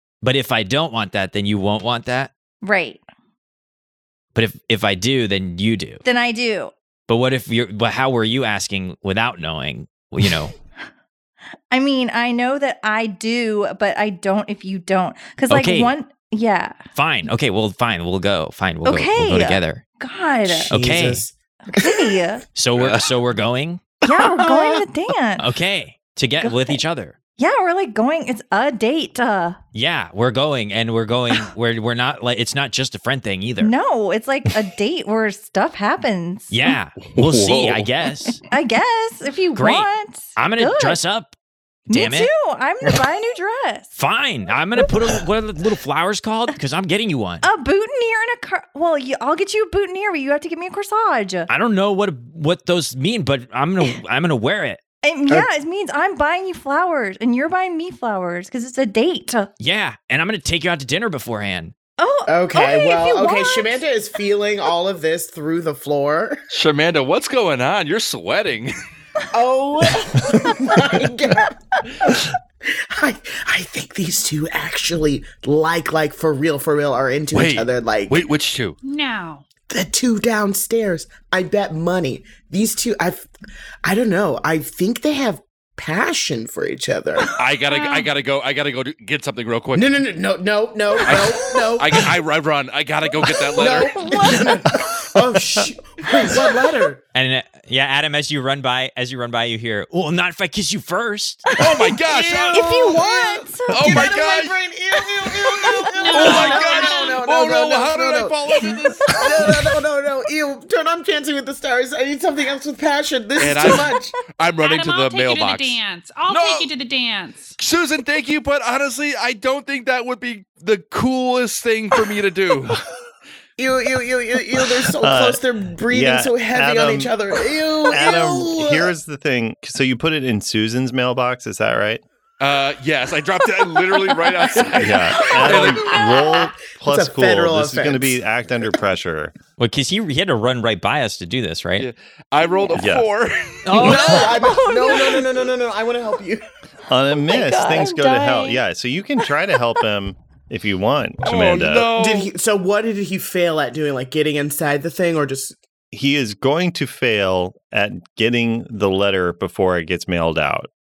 But if I don't want that, then you won't want that. Right. But if if I do, then you do. Then I do. But what if you're? But how were you asking without knowing? Well, You know. I mean, I know that I do, but I don't if you don't. Because, like, Okay. one. Yeah. fine. Okay. Well, fine. We'll go. Fine. We'll go. We'll go Okay. together. God. Okay. Jesus. Okay. yeah, So we're so we're going. we're going to the dance. Okay. To get with each other. Yeah, we're like going. It's a date. Uh, Yeah, we're going, and we're going. We're we're not like it's not just a friend thing either. no, it's like a date where stuff happens. Yeah, we'll see. Whoa. I guess I guess if you Great. want. I'm gonna Good. dress up. Me damn it. too. I'm gonna buy a new dress. Fine. I'm gonna put a, what are the little flowers called? Because I'm getting you one. A boutonniere and a cor- well, you, I'll get you a boutonniere, but you have to give me a corsage. I don't know what what those mean, but I'm gonna I'm gonna wear it. and Oh. yeah, it means I'm buying you flowers and you're buying me flowers because it's a date. Oh, Yeah, and I'm gonna take you out to dinner beforehand. Oh, Okay, if you well, okay, want. Shamanda is feeling all of this through the floor. Shamanda, what's going on? You're sweating. Oh my god. I, I think these two actually like, like for real, for real, are into Wait, each other. Like Wait, which two? Now, the two downstairs. I bet money. These two, I, I don't know. I think they have passion for each other. I gotta, I gotta go. I gotta go do, get something real quick. No, no, no, no, no, no, no, no. I, I, I run. I gotta go get that letter. No. no, no. Oh, sh- wait, what letter? And uh, yeah, Adam, as you run by, as you run by, you hear, "Well, not if I kiss you first. Oh my gosh! If you want. oh my Out of my gosh! brain. Ew, ew, ew, ew, ew. Oh my No, no, gosh! no, no, oh no, no! no, How no, did I no. fall into this? No, no, no, no, no. Ew, turn on Dancing with the Stars. I need something else with passion. This And is too I- much. I'm running Adam, to I'll the take mailbox. you to the dance. I'll No. take you to the dance. Susan, thank you, but honestly, I don't think that would be the coolest thing for me to do. Ew, ew, ew, ew, ew. They're so Uh, close. They're breathing yeah, so heavy on Adam- each other. Ew, Adam, ew. here's the thing. So you put it in Susan's mailbox, is that right? Uh, yes, I dropped it literally right outside. Yeah. Adam, roll plus a cool. federal This is going to offense. be act under pressure. Well, because he, he had to run right by us to do this, right? Yeah. I rolled a Yeah. four. No, I'm, Oh, no, no, no, no, no, no, no. I want to help you. On a miss, Oh God, things I'm go to hell. dying. Yeah. So you can try to help him if you want, Amanda. Oh no! Did he? So what did he fail at doing? Like getting inside the thing, or just? He is going to fail at getting the letter before it gets mailed out.